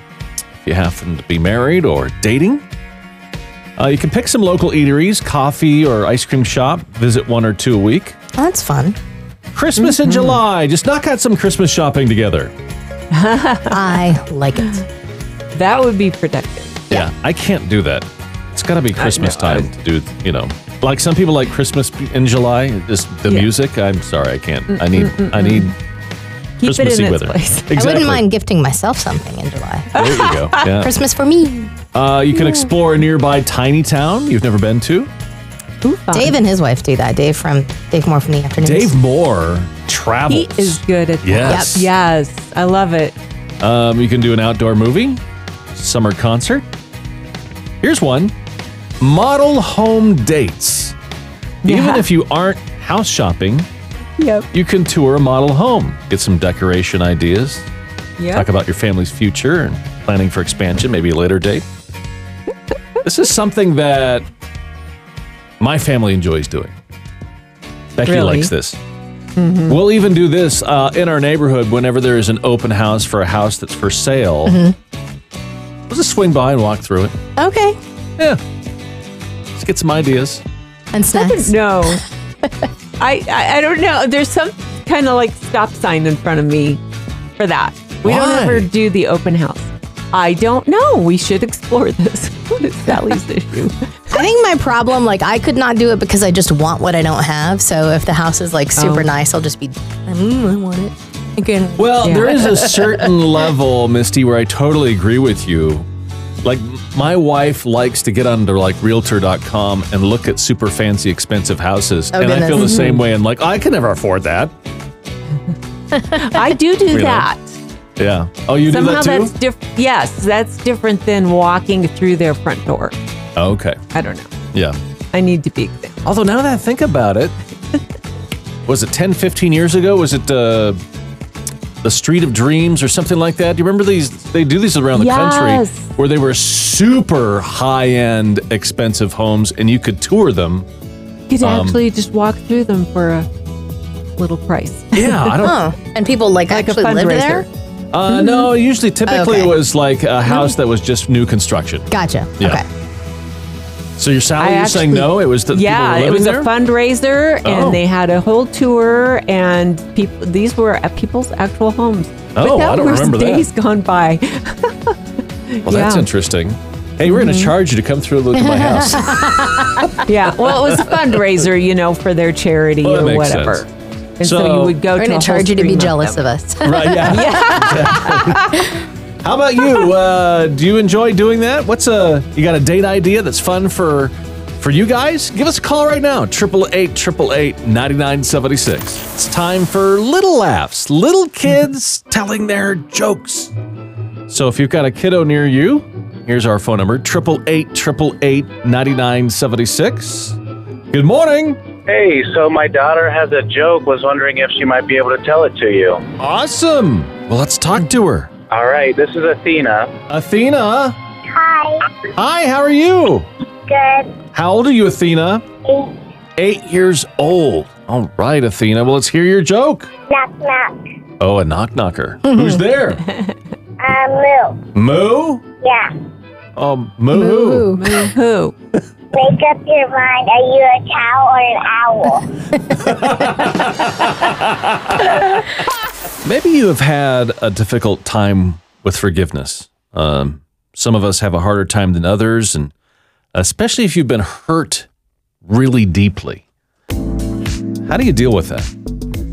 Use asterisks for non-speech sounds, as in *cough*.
If you happen to be married or dating, uh, you can pick some local eateries, coffee, or ice cream shop. Visit one or two a week. That's fun. Mm-hmm. Christmas in July. Just knock out some Christmas shopping together. *laughs* I like it. That would be productive. Yeah, I can't do that. It's got to be Christmas know, I- time to do, you know. Like some people like Christmas in July, just the Yeah. music. I'm sorry, I can't. I need, I need Keep Christmassy it in its weather. place. Exactly. I wouldn't mind gifting myself something in July. There *laughs* you go. Yeah. *laughs* Christmas for me. Uh, you can explore a nearby tiny town you've never been to. Ooh, fun. Dave and his wife do that. Dave from Dave Moore from the afternoon. Dave Moore travels. He is good at Yes. that. Yes. I love it. Um, you can do an outdoor movie, summer concert. Here's one model home dates. Even Yeah. if you aren't house shopping, Yep. you can tour a model home, get some decoration ideas, Yep. talk about your family's future and planning for expansion, maybe a later date. this is something that my family enjoys doing. Becky Really? likes this. We'll even do this uh, in our neighborhood whenever there is an open house for a house that's for sale. We'll just swing by and walk through it. Okay. Yeah. Let's get some ideas. And snacks. No. *laughs* I, I I don't know. There's some kind of like stop sign in front of me for that. We Why? don't ever do the open house. I don't know. We should explore this. *laughs* What is *laughs* Sally's issue? I think my problem, like I could not do it because I just want what I don't have. So if the house is like super Oh. nice, I'll just be, mm, I want it. Again. Well, Yeah. there is *laughs* a certain level, Misty, where I totally agree with you. Like my wife likes to get onto like realtor.com and look at super fancy expensive houses. Oh, and I feel the goodness. same way and like I can never afford that. I do do know. that. Yeah. Oh, you Somehow do that too? that's different. Yes, that's different than walking through their front door. okay. I don't know. Yeah. I need to be exempt. Although now that I think about it, *laughs* was it 10, 15 years ago? Was it uh, the Street of Dreams or something like that? Do you remember these? They do these around the Yes. country where they were super high end, expensive homes and you could tour them. You could Um, actually just walk through them for a little price. Yeah, *laughs* I don't. Oh, and people like, Like a actually live there. fundraiser. Uh, no, usually, typically Okay. it was like a house that was just new construction. Gotcha. Yeah. Okay. So your I salary, you're saying actually- no? It was the yeah, people it were living was there? a fundraiser, Oh. and they had a whole tour, and people. These were at people's actual homes. Oh, but that I don't was remember that. days gone by. *laughs* Well, that's yeah. Mm-hmm. interesting. Hey, we're going to charge you to come through and look at *laughs* my house. yeah, well, it was a fundraiser, you know, for their charity Well, that or makes whatever. sense. And so, So- you would go to We're a gonna whole charge you to be stream jealous them. of us. Right? *laughs* Yeah. Exactly. How about you? Uh, do you enjoy doing that? What's a you got a date idea that's fun for for you guys? Give us a call right now. 888-888-9976. It's time for little laughs. Little kids *laughs* telling their jokes. So if you've got a kiddo near you, here's our phone number 888-888-9976. Good morning. Hey, so my daughter has a joke. Was wondering if she might be able to tell it to you. Awesome. Well, let's talk to her. All right, this is Athena. Athena. Hi. Hi, how are you? Good. How old are you, Athena? Eight years old. All right, Athena. Well, let's hear your joke. Knock knock. Oh, a knock knocker. Who's there? Uh, moo. Moo? Yeah. Um, Who? moo. Make up your mind. Are you a cow or an owl? Maybe you have had a difficult time with forgiveness. Um, some of us have a harder time than others, and especially if you've been hurt really deeply. How do you deal with that?